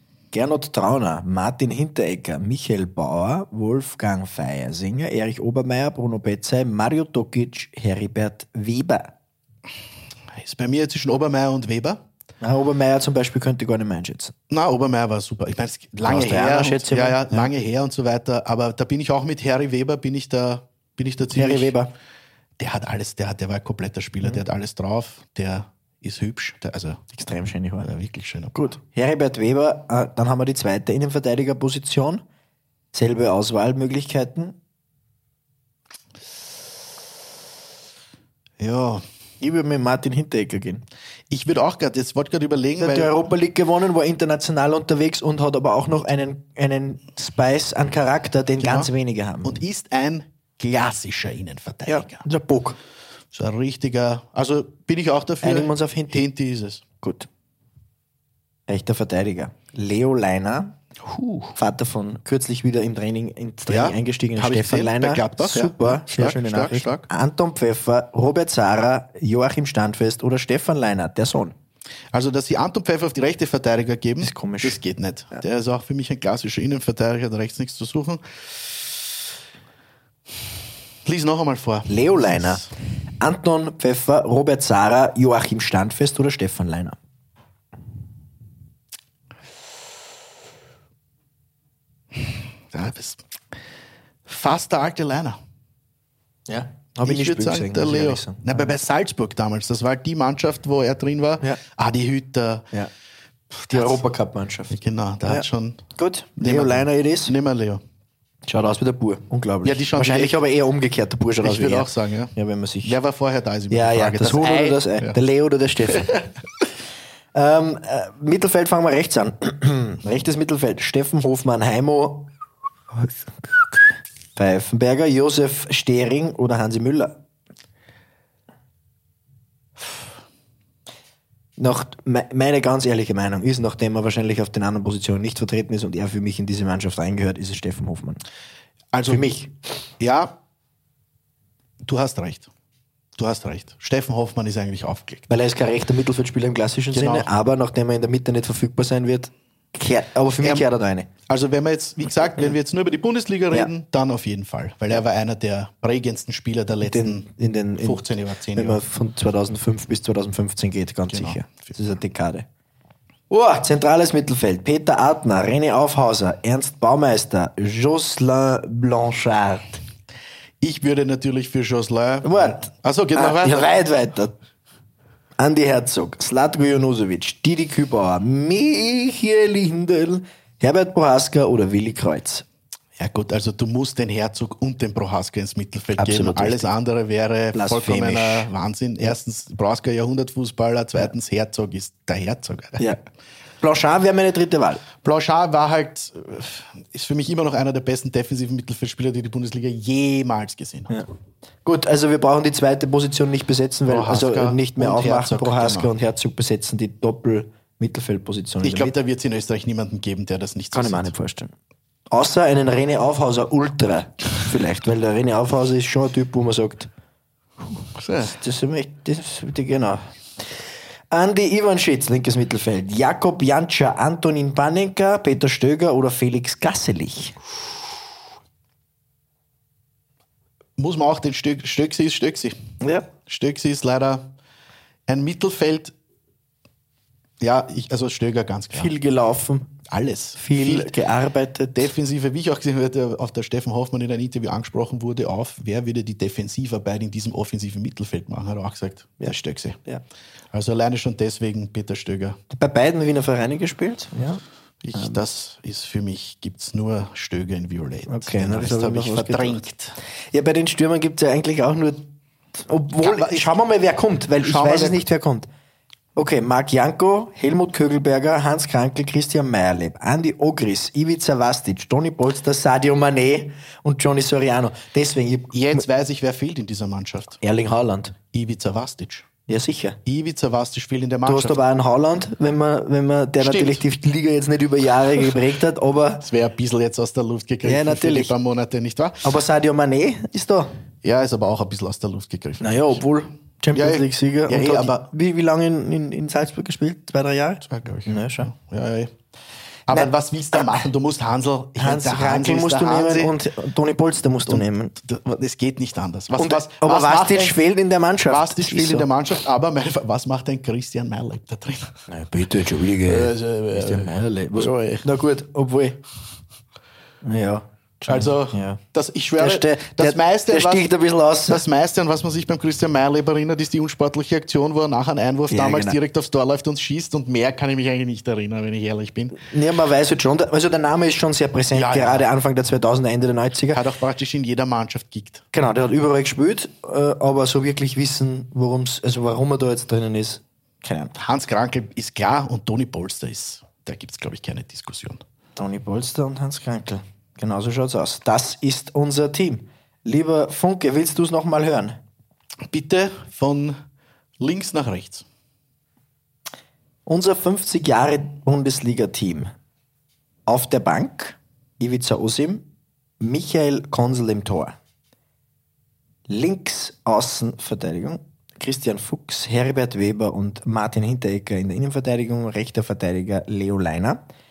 Gernot Trauner, Martin Hinteregger, Michael Bauer, Wolfgang Feiersinger, Erich Obermeier, Bruno Betzey, Mario Tokic, Heribert Weber. Ist bei mir zwischen Obermeier und Weber. Na, Obermeier zum Beispiel könnte ich gar nicht mehr einschätzen. Na, Obermeier war super. Ich meine, es ist lange Aus der her. Anna, Und, schätze ich ja, mal. ja, lange her und so weiter. Aber da bin ich auch mit Harry Weber, bin ich da, bin ich da ziemlich. Harry Weber. Mhm. Der hat alles, der hat, der war ein kompletter Spieler, der hat alles drauf, der ist hübsch. Der, also Extrem schön, ich der war. war wirklich schön. Gut. Heribert Weber, äh, dann haben wir die zweite Innenverteidigerposition. Selbe Auswahlmöglichkeiten. Ja. Ich würde mit Martin Hinteregger gehen. Ich würde auch gerade, jetzt wollte gerade überlegen, Der hat die weil Europa League gewonnen, war international unterwegs und hat aber auch noch einen, einen Spice an Charakter, den ganz wenige haben. Genau. und ist ein klassischer ja, Innenverteidiger. der Bock. So ein richtiger, also bin ich auch dafür. Einigen wir uns auf Hinti. Hinti ist es. Gut. Rechter Verteidiger. Leo Leiner, Huh. Vater von kürzlich wieder im Training, ins Ja, Training eingeschiegenen hab ich Stefan gesehen, bei Leiner. Gladbach, ja. Super, sehr Stark, schöne stark, Nachricht. stark. Anton Pfeffer, Robert Zara, Joachim Standfest oder Stefan Leiner, der Sohn. Also, dass sie Anton Pfeiffer auf die rechte Verteidiger geben, Ist komisch. das geht nicht. Der ist auch für mich ein klassischer Innenverteidiger, da rechts nichts zu suchen. Lies noch einmal vor. Leo Leiner, Anton Pfeffer, Robert Zara, Joachim Standfest oder Stefan Leiner. Ja, das- Fast der alte Leiner. Ja. Habe ich, ich nicht würde spielen gesehen, sagen, der muss ich Leo. ehrlich sagen. Na, bei, bei Salzburg damals, das war halt die Mannschaft, wo er drin war. Ja. Adi Hütter. Ja. Die Europacup-Mannschaft. Genau, da hat schon. Gut, Nehmen Leo wir- Leiner it is. Nimm mal Leo. Schaut aus wie der Bur, unglaublich. Ja, die schauen Wahrscheinlich echt- aber eher umgekehrt, der Bur schaut aus Ich wie würde er. auch sagen, ja. Ja, wenn man sich... Wer war vorher da? Ist immer ja, die ja, Frage. das Huhn oder das Ei. Ja. Der Leo oder der Stefan. ähm, äh, Mittelfeld fangen wir rechts an. Rechtes Mittelfeld. Steffen Hofmann, Heimo, Pfeifenberger, Josef Stering oder Hansi Müller. Nach, me- meine ganz ehrliche Meinung ist, nachdem er wahrscheinlich auf den anderen Positionen nicht vertreten ist und er für mich in diese Mannschaft reingehört, ist es Steffen Hofmann. Also, Für mich. Ja, du hast recht. Du hast recht. Steffen Hoffmann ist eigentlich aufgelegt. Weil er ist kein rechter Mittelfeldspieler im klassischen Genau. Sinne, aber nachdem er in der Mitte nicht verfügbar sein wird, kehrt, aber für mich Er- kehrt er da eine. Also, wenn wir jetzt, wie gesagt, wenn wir jetzt nur über die Bundesliga Ja. reden, dann auf jeden Fall. Weil er war einer der prägendsten Spieler der letzten Den, in den, in, 15 Jahre, 10 wenn man Jahre. von 2005 bis 2015 geht, ganz Genau. sicher. Das ist eine Dekade. Oh, zentrales Mittelfeld. Peter Adner, René Aufhauser, Ernst Baumeister, Jocelyn Blanchard. Ich würde natürlich für Jocelyn. Wort. Achso, geht noch Ah, Ja, weiter. weit weiter. Andi Herzog, Slatko Jonosevic, Didi Kübauer, Michael Lindel, Herbert Prohaska oder Willi Kreuz. Ja, gut, also du musst den Herzog und den Prohaska ins Mittelfeld Absolut geben. Alles richtig. andere wäre Blasphemisch. vollkommener Wahnsinn. Erstens, Prohaska Jahrhundertfußballer. Zweitens, Herzog ist der Herzog. Alter. Ja. Blanchard wäre meine dritte Wahl. Blanchard war halt, äh, ist für mich immer noch einer der besten defensiven Mittelfeldspieler, die die Bundesliga jemals gesehen hat. Gut, also wir brauchen die zweite Position nicht besetzen, weil Prohaska also nicht mehr und aufmachen. Herzog, Prohaska genau. und Herzog besetzen die Doppel-Mittelfeldposition. Ich glaube, da wird es in Österreich niemanden geben, der das nicht so kann ich mir auch sieht. nicht vorstellen. Außer einen René Aufhauser Ultra vielleicht, weil der René Aufhauser ist schon ein Typ, wo man sagt, Ja. das ist echt, das ist genau. Andi Ivanschitz, linkes Mittelfeld. Jakob Janscher, Antonin Panenka, Peter Stöger oder Felix Gasselich. Muss man auch den Stö Stöcksi ist Stöcksi. Ja. Stöcksi ist leider ein Mittelfeld. Ja, ich, also Stöger ganz klar. Viel gelaufen, Alles. viel, gearbeitet. Defensive, wie ich auch gesehen habe, der- auf der Steffen Hoffmann in einem Interview angesprochen wurde, auf wer würde die Defensivarbeit in diesem offensiven Mittelfeld machen, hat er auch gesagt. Der Stöcksi. Ja. Also alleine schon deswegen Peter Stöger. bei beiden Wiener Vereinen gespielt. Ja. Ich, Ähm. das ist für mich, gibt es nur Stöger in Violet. Okay, Den na, Genau, Rest das hab habe ich ich noch was verdrängt. Ja, bei den Stürmern gibt es ja eigentlich auch nur. Obwohl, Ja, schauen wir mal, wer kommt, weil ich schauen wir, weiß es wer- nicht, wer kommt. Okay, Marc Janko, Helmut Kögelberger, Hans Krankel, Christian Meyerleb, Andi Ogris, Ivica Vastic, Toni Polster, Sadio Mané und Johnny Soriano. Deswegen, ich, Jetzt weiß ich, wer fehlt in dieser Mannschaft. Erling Haaland. Ivica Vastic. Ja, sicher. Ivica Vastic fehlt in der Du hast Mannschaft. aber einen Haaland, wenn man, wenn man, der Stimmt. natürlich die Liga jetzt nicht über Jahre geprägt hat, aber, Das wäre ein bisschen jetzt aus der Luft gegriffen. Ja, Für natürlich. die paar Monate, nicht wahr? aber Sadio Mané ist da. Ja, ist aber auch ein bisschen aus der Luft gegriffen. Naja, obwohl Champions Ja, eh. League-Sieger. Ja, und eh, hat aber- wie, wie lange in, in, in Salzburg gespielt? Zwei, drei Jahre? Zwei, glaub ich. Na, schau. Ja, ja, ja. Aber Nein. was willst du da machen? Du musst Hansel. Ich mein, Hans der Hansl Krankel ist musst der du Hansi. nehmen und Toni Polster musst du nehmen. Es geht nicht anders. Was, Und, was, aber was macht Vastic ein- fehlt in der Mannschaft. Vastic Ist fehlt so. in der Mannschaft, aber mein, was macht ein Christian Meyerleib da drin? Na, bitte, Entschuldige. Ist ja Meierle. Was- Ja. Na gut, obwohl. Ja. Also, Ja. das, ich Der, schwöre, ste- das, der, meiste, der was, sticht ein bisschen aus. das meiste, an was man sich beim Christian Meyerleib erinnert, ist die unsportliche Aktion, wo er nach einem Einwurf Ja, damals genau. direkt aufs Tor läuft und schießt. Und mehr kann ich mich eigentlich nicht erinnern, wenn ich ehrlich bin. Nee, man weiß jetzt schon, also der Name ist schon sehr präsent, Ja, ja. gerade Anfang der 2000er, Ende der 90er. Hat auch praktisch in jeder Mannschaft gekickt. Genau, der hat überall gespielt, äh, aber so wirklich wissen, worum's, also warum er da jetzt drinnen ist, keine Ahnung. Hans Krankel ist klar und Toni Polster ist, da gibt es, glaube ich, keine Diskussion. Toni Polster und Hans Krankel. Genauso schaut's aus. Das ist unser Team. Lieber Funke, willst du es nochmal hören? Bitte von links nach rechts. Unser 50 Jahre Bundesliga-Team. Auf der Bank Ivica Osim, Michael Konsel im Tor. Links Außenverteidigung Christian Fuchs, Herbert Weber und Martin Hinteregger in der Innenverteidigung, rechter Verteidiger Leo Leiner.